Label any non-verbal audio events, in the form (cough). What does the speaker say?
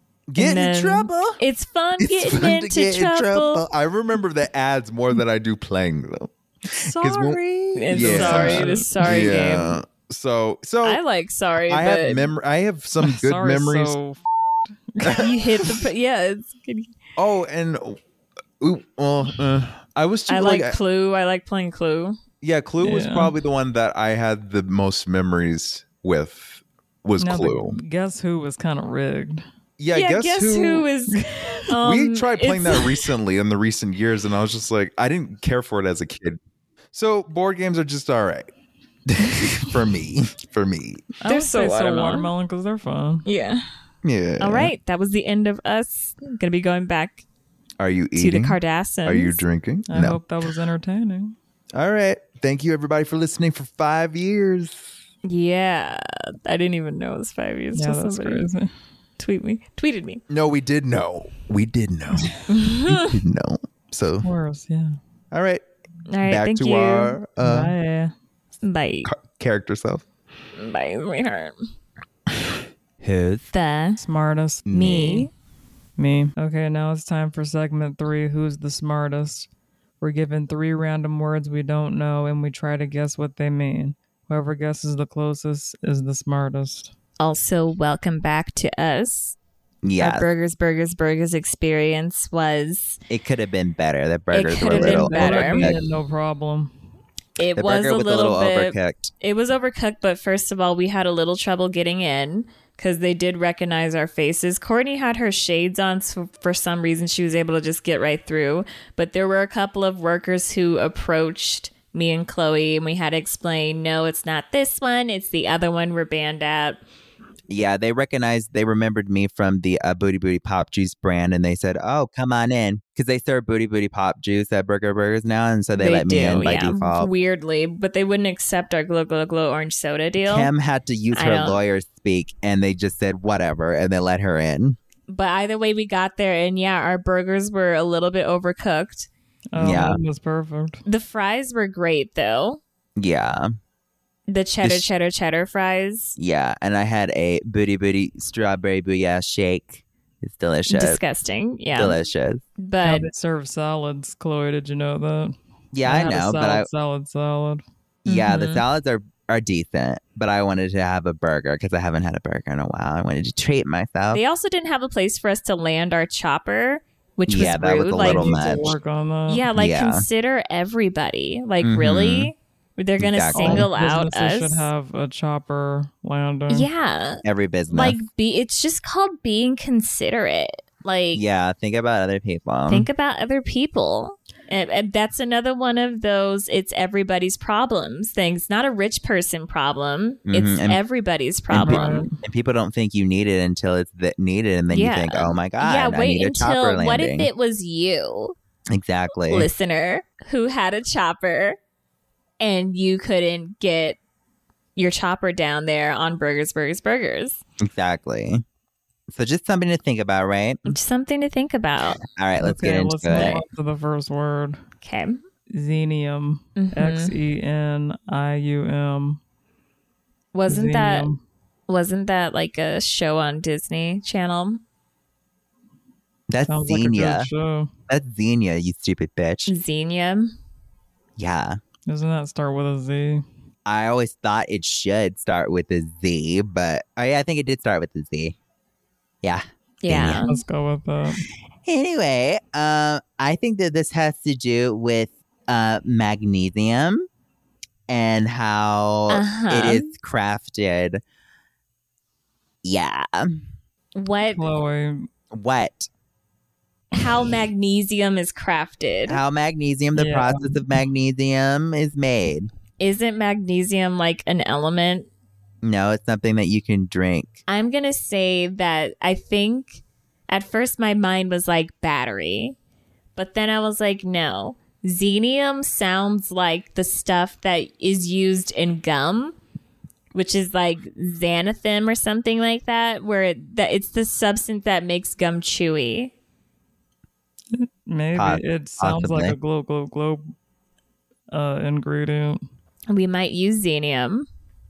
and Get in then- trouble. It's fun It's getting fun to into get in trouble. I remember the ads more than I do playing them. 'Cause when- And Yeah. sorry, the sorry game. yeah. So so I I, like sorry, have mem- I (laughs) have some good Sorry, memories. So f- but (laughs) you hit the yeah. (laughs) It's good. Oh, and ooh, well, uh, I was too I like I- Clue. I like playing Clue. Yeah, Clue was Yeah. probably the one that I had the most memories with. Was now the Clue? guess who was kind of rigged? yeah, guess, who? is? Um, (laughs) we tried playing it's- that recently in the recent years, and I was just like, I didn't care for it as a kid. So board games are just all right (laughs) for me. For me, I They're would so say so watermelon. watermelon because they're fun. (laughs) Yeah. yeah. All right. That was the end of us. I'm gonna be going back Are you to the eating? Cardassians. are you drinking? I hope that was (laughs) entertaining. All right. Thank you everybody for listening for five years. Yeah. I didn't even know it was five years. yeah, till that's somebody crazy. tweet me. Tweeted me. No, we did know. We (laughs) did know. we did know. So Worse, yeah. all right. All right. Back thank to you. our uh, Bye. Bye. ca- character self. Bye, sweetheart. Who's The Smartest me. me. Okay, now it's time for segment three. Who's the smartest? We're given three random words we don't know, and we try to guess what they mean. Whoever guesses the closest is the smartest. Also, welcome back to us. Our Yeah, Burgers, Burgers, Burgers experience was it could have been better. The burgers were a could've been little better. Well, that overcooked. means no problem. it The was burger a was little, a bit little overcooked. it was overcooked, but first of all, we had a little trouble getting in because they did recognize our faces. Courtney had her shades on, so for some reason, she was able to just get right through. But there were a couple of workers who approached me and Chloe, and we had to explain no, it's not this one, it's the other one we're banned at. Yeah, they recognized, they remembered me from the uh, Booty Booty Pop Juice brand, and they said, "Oh, come on in," because they serve Booty Booty Pop Juice at Burger Burgers now, and so they, let me in by default. Weirdly, but they wouldn't accept our glow, glow, glow orange soda deal. Kim had to use I her don't- lawyer speak, and they just said whatever, and they let her in. but either way, we got there, and yeah, our burgers were a little bit overcooked. Oh, Yeah. that was perfect. The fries were great, though. Yeah, The cheddar, This- cheddar, cheddar fries. yeah, and I had a Booty Booty Strawberry Booyah shake. It's delicious, Disgusting. Yeah. delicious. How But they serve salads, Chloe. Did you know that? Yeah, They I had a know, but I salad, salad, salad. yeah, the Mhm. salads are are decent, but I wanted to have a burger because I haven't had a burger in a while. I wanted to treat myself. they also didn't have a place for us to land our chopper, which was Yeah, rude. that was a like, little Need to much. work on that. yeah, like Yeah. Mm-hmm. consider everybody. Like, Mhm. really? They're gonna Exactly. All single out businesses us? Should have a chopper landing. yeah. Every business, Like be it's just called being considerate. Like, Yeah, think about other people. think about other people. And, and that's another one of those it's everybody's problems things. Not a rich person problem. Mhm, It's and- everybody's and people- problem. And people don't think you need it until it's th- needed, and then Yeah. you think, "Oh my god, yeah, I wait need a chopper until landing." what if it was you, exactly. listener, who had a chopper and you couldn't get your chopper down there on burgers, burgers, burgers. Exactly. So just something to think about, right? It's something to think about. All right, let's okay, get into let's move it. on to the first word. Okay. Xenium. Mhm. X E N I U M. Wasn't that Xenium. wasn't that like a show on Disney Channel? That's Sounds like a Xenia. good show. That's Xenia, you stupid bitch. Xenia. Yeah. Doesn't that start with a Z? I always thought it should start with a Z, but oh yeah, I think it did start with a Z. Yeah. Yeah. Xenia. Let's go with that. Anyway, um, I think that this has to do with uh, magnesium and how Uh-huh. it is crafted. Yeah. What Chloe. What? (laughs) how magnesium is crafted. How magnesium, the Yeah. process of magnesium is made. Isn't magnesium like an element? No, it's something that you can drink. I'm going to say that I think at first my mind was like battery, but then I was like, no. Xenium sounds like the stuff that is used in gum, which is like xanthan or something like that, where it, that it's the substance that makes gum chewy. Maybe Pos- it sounds like possibly. a glow, glow, glow uh, ingredient. We might use xenium.